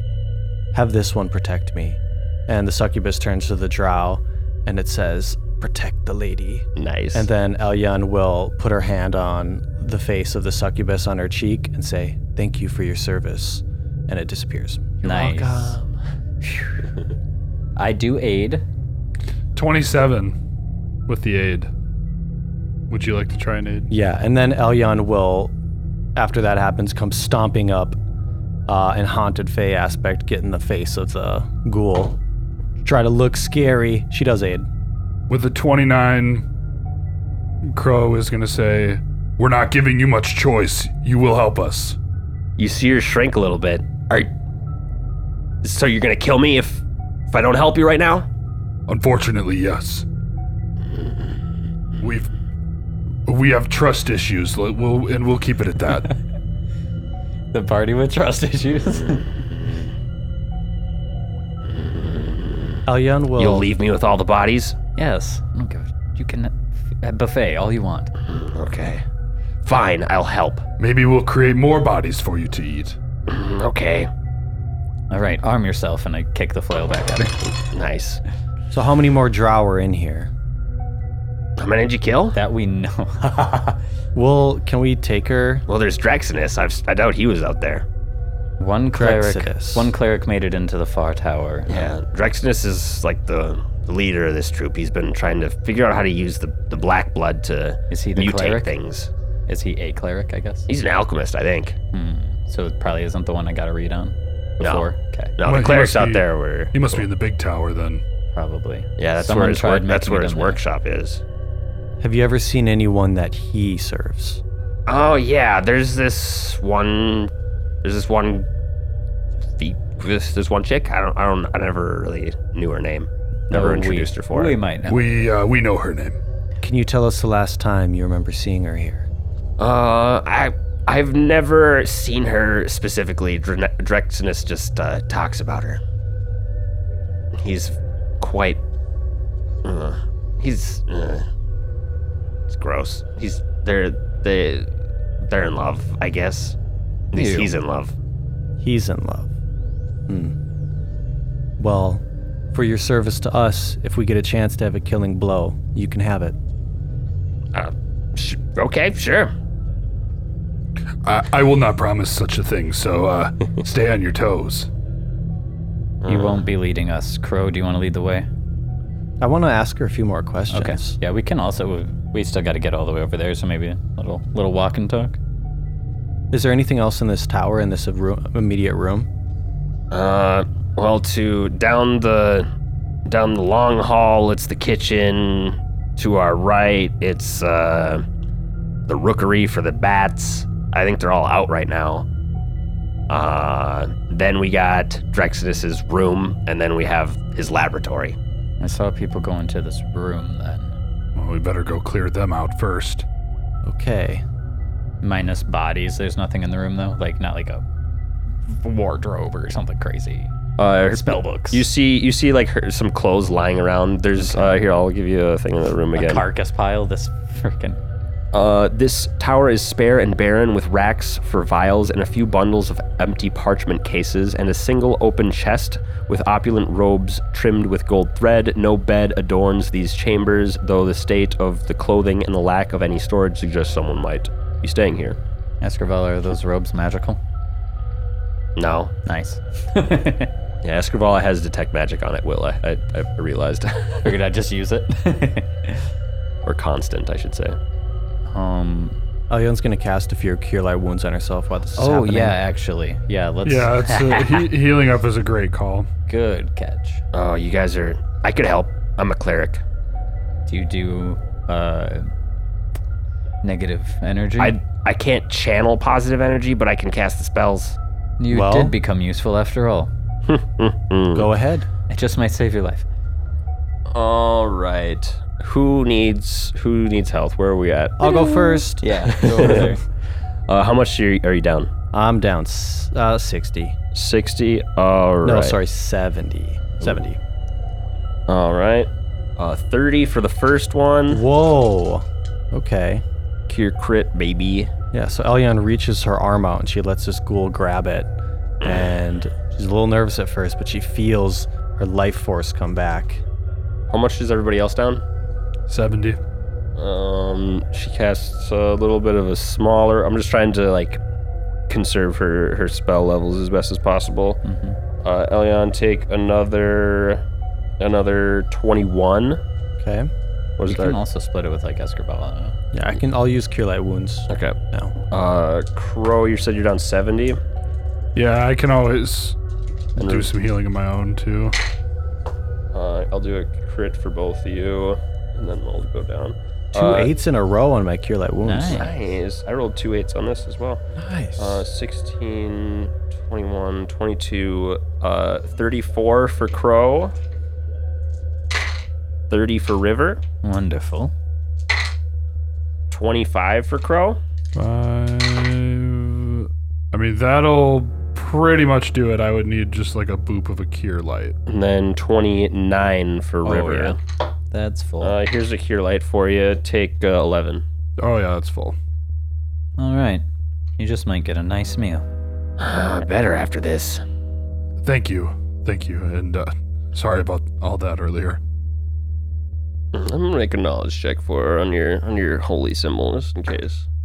"Have this one protect me." And the succubus turns to the drow, and it says, "Protect the lady." Nice. uh, And then Elyon will put her hand on the face of the succubus on her cheek and say, Thank you for your service. And it disappears. nice. I do aid. 27 with the aid. Would you like to try and aid? Yeah, and then Elyon will, after that happens, come stomping up uh, in haunted fey aspect, get in the face of the ghoul. Try to look scary. She does aid. With the 29, Crow is going to say, We're not giving you much choice. You will help us. you see her shrink a little bit. Are so you're gonna kill me if if I don't help you right now? Unfortunately, yes. We've. We have trust issues, L- we'll, and we'll keep it at that. The party with trust issues. Elyon will. You'll leave me with all the bodies. yes. I don't give a- You can at buffet all you want. Okay. Fine, I'll help. Maybe we'll create more bodies for you to eat. Okay. All right, arm yourself, and I kick the flail back at her. Nice. So, how many more drow are in here? How many did you kill? That we know. Well, can we take her? Well, there's Draxinus. I've, I doubt he was out there. one cleric. Draxidus. One cleric made it into the far tower. Yeah, Draxinus Uh, is like the, the leader of this troop. He's been trying to figure out how to use the, the black blood to Is he the mutate cleric? things. Is he a cleric? I guess. Hmm. He's an alchemist, I think. So it probably isn't the one I got to read on No. before. Okay. No, Well, the he clerics must out be- there were. He must be in the big tower then. Probably. Yeah, that's Someone where his, tried work, making that's where it his in there. workshop is. Have you ever seen anyone that he serves? Oh yeah, there's this one. There's this one. fe- This this one chick. I don't. I don't. I never really knew her name. Never Oh, we- introduced her for We it. might know. We uh, we know her name. Can you tell us the last time you remember seeing her here? Uh, I I've never seen her specifically. Dre- Drexinus just uh, talks about her. He's quite. Uh, he's. Uh, it's gross. He's they're they they're in love, I guess. At least Ew. he's in love. He's in love. Hmm. Well, for your service to us, if we get a chance to have a killing blow, you can have it. Uh, sh- okay, sure. I, I will not promise such a thing, so uh, stay on your toes. Mm. You won't be leading us. Crow, do you want to lead the way? I want to ask her a few more questions. Okay. Yeah, we can also. We still got to get all the way over there, so maybe a little little walk and talk. Is there anything else in this tower, in this roo- immediate room? Uh, well, to down the down the long hall, it's the kitchen. To our right, it's uh, the rookery for the bats. I think they're all out right now. Uh, then we got Drexinus's room, and then we have his laboratory. I saw people go into this room then, Well, we better go clear them out first. Okay. minus bodies. There's nothing in the room though, like not like a wardrobe or something crazy. Uh, Spell books. you see, you see, like her, some clothes lying around. There's uh, here. I'll give you a thing in the room a again. carcass pile. This freaking. Uh, this tower is spare and barren, with racks for vials and a few bundles of empty parchment cases, and a single open chest with opulent robes trimmed with gold thread. No bed adorns these chambers, though the state of the clothing and the lack of any storage suggests someone might be staying here. Escarvel, are those robes magical? No. Nice. Yeah, Escrivala has detect magic on it, Will. I, I, I realized. Figured I'd just use it. or constant, I should say. um, Elion's gonna cast a fear cure light wounds on herself while this is Oh happening. yeah, actually, yeah. Let's. Yeah, it's uh he- healing up is a great call. Good catch. Oh, you guys are. I could help. I'm a cleric. Do you do uh, negative energy? I I can't channel positive energy, but I can cast the spells. you Well- did become useful after all. Hmm. Go ahead. It just might save your life. All right. Who needs Who needs health? Where are we at? I'll go first. Yeah. Go over there. Uh, how much are you, are you down? I'm down s- uh, 60. Sixty. All right. No, sorry, 70. 70. All right. Uh, Thirty for the first one. Whoa. Okay. Cure crit, baby. Yeah, so Elion reaches her arm out and she lets this ghoul grab it. And she's a little nervous at first, but she feels her life force come back. How much is everybody else down? 70. Um, she casts a little bit of a smaller. I'm just trying to like conserve her her spell levels as best as possible. Uh, Elyon, take another another 21. Okay. Was You can that also split it with like Escarbola. Yeah, I can. I'll use cure light wounds okay? now. Uh, Crow, you said you're down 70. Yeah, I can always then- do some healing of my own too. Uh, I'll do a crit for both of you, and then we'll go down. Two Uh, eights in a row on my cure light wounds. Nice. Nice. I rolled two eights on this as well. Nice. Uh, 16, 21, 22, uh, 34 for Crow, 30 for River, Wonderful. 25 for Crow. Five. I mean, that'll pretty much do it. I would need just like a boop of a cure light. And then 29 for River. That's full. Uh, here's a cure light for you. Take uh, 11. Oh, yeah, that's full. all right. You just might get a nice meal. better after this. Thank you. Thank you. And uh, sorry about all that earlier. I'm gonna make a knowledge check for on your on your holy symbol just in case.